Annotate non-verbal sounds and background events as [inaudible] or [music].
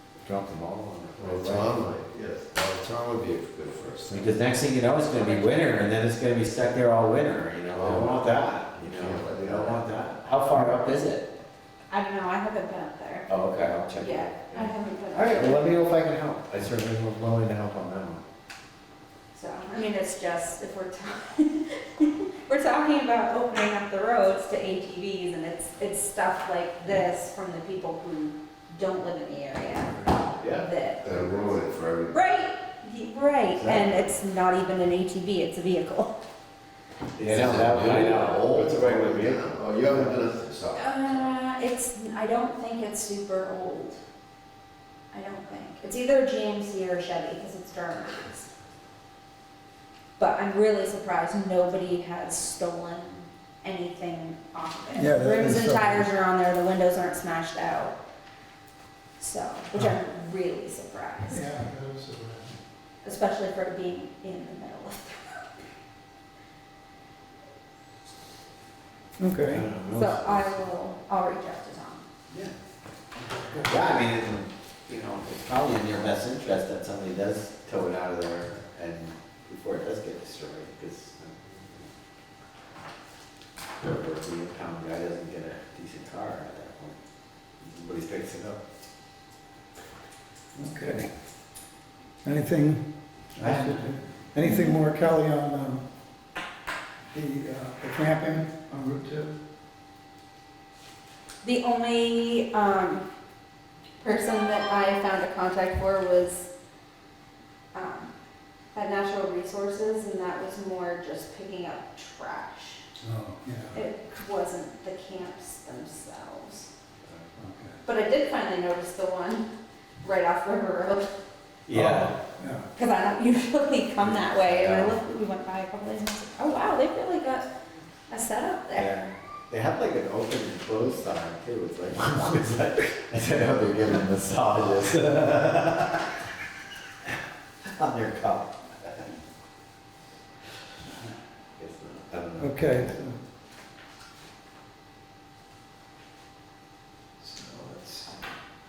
drop them all on Well, the road. Tom might, yes, Well, Tom would be a good first thing. Because next thing you know, it's gonna be winter, and then it's gonna be stuck there all winter, you know, I don't want that, you know, I don't want that. How far up is it? I don't know, I haven't been up there Oh, okay, I'll check it out. yet. I haven't been All up right, well, there. let me know if I can help, I certainly am willing to help on that one. So, I mean, it's just, if we're talking, [laughs] we're talking about opening up the roads to ATVs and it's, it's stuff like this from the people who don't live in the area Yeah. that, That'll ruin it for everybody. right, y- right, and it's not even an ATV, it's a vehicle. You know, that one, I know. What's the right way to be? Oh, you haven't done it, so. Uh, it's, I don't think it's super old. I don't think. It's either GMC or Chevy because it's Duramax. But I'm really surprised nobody has stolen anything off of it. Yeah, that Rims is and something. tires are on there, the windows aren't smashed out. So, which I'm really surprised, Uh-huh. Yeah, those especially for it being in the middle of are. I don't Okay. the know. road. So I will, I'll reach out to Tom. Yeah, I mean, it- you know, it's probably in your best interest that somebody does tow it out of there and before it does get destroyed, because whoever the impound guy doesn't get a decent car at that point. Nobody's fixing it up. Okay. Anything, I- anything more, Kelly, on um, the uh, the camping on Route 2? The only um, person that I found a contact for was um, at Natural Resources, and that was more just picking up trash. Oh, yeah. It wasn't the camps themselves. Okay. But I did finally notice the one right off River Road, Yeah, Yeah. because I don't [laughs] usually come that way. And I looked, we went by a couple days, and I was like, oh wow, they really got a setup there. yeah. They have like an open and closed sign too, it's like, [laughs] it's like, I said, oh, they're giving massages. [laughs] On their cup. Guess not, I don't know. Okay. so- So that's,